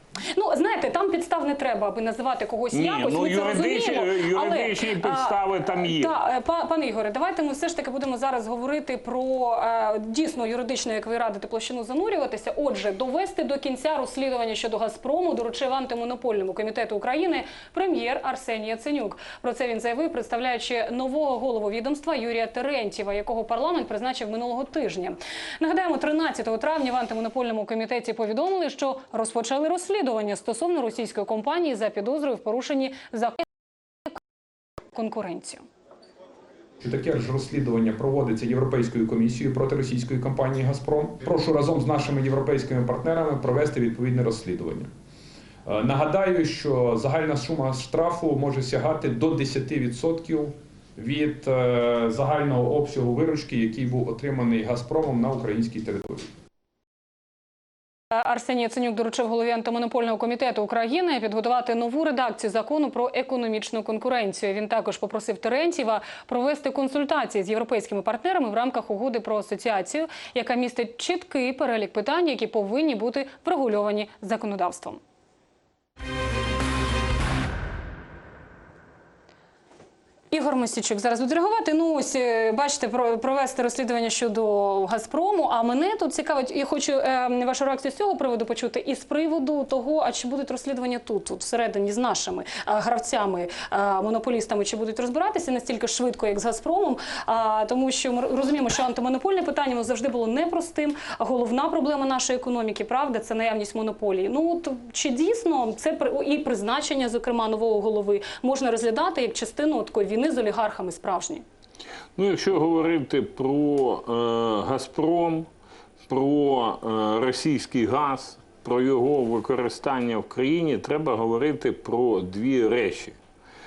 Ну знаєте, там підстав не треба, аби називати когось Ні, якось. ну, ми це розуміємо. юридичні але, підстави а, там є. Та, е, па- пане Ігоре, давайте ми все ж таки будемо зараз говорити про е, дійсно юридично, як ви радите, площину занурюватися. Отже, довести до кінця розслідування щодо Газпрому доручив антимонопольному комітету України прем'єр Арсеній Яценюк. Про це він заявив, представляючи нового голову відомства Юрія Терентєва, якого парламент призначив минулого тижня. Нагадаємо, 13 травня в антимонопольному комітеті повідомили, що розпочали розслідування стосовно російської компанії за підозрою в порушенні закону конкуренцію. Таке ж розслідування проводиться Європейською комісією проти російської компанії Газпром. Прошу разом з нашими європейськими партнерами провести відповідне розслідування. Е, Нагадаю, що загальна сума штрафу може сягати до 10% від е, загального обсягу виручки, який був отриманий Газпромом на українській території. Арсеній Яценюк доручив голові антимонопольного комітету України підготувати нову редакцію закону про економічну конкуренцію. Він також попросив Терентьєва провести консультації з європейськими партнерами в рамках угоди про асоціацію, яка містить чіткий перелік питань, які повинні бути врегульовані законодавством. Ігор Мосічук зараз буде реагувати. Ну ось е, бачите, про провести розслідування щодо Газпрому. А мене тут цікавить, і хочу е, вашу реакцію з цього приводу почути, і з приводу того, а чи будуть розслідування тут, тут всередині з нашими е, гравцями, е, монополістами, чи будуть розбиратися настільки швидко, як з Газпромом. А тому, що ми розуміємо, що антимонопольне питання завжди було непростим. Головна проблема нашої економіки, правда, це наявність монополії. Ну от чи дійсно це і призначення, зокрема нового голови, можна розглядати як частину такої війни з олігархами справжньої? Ну, якщо говорити про е, Газпром, про е, російський газ, про його використання в країні, треба говорити про дві речі.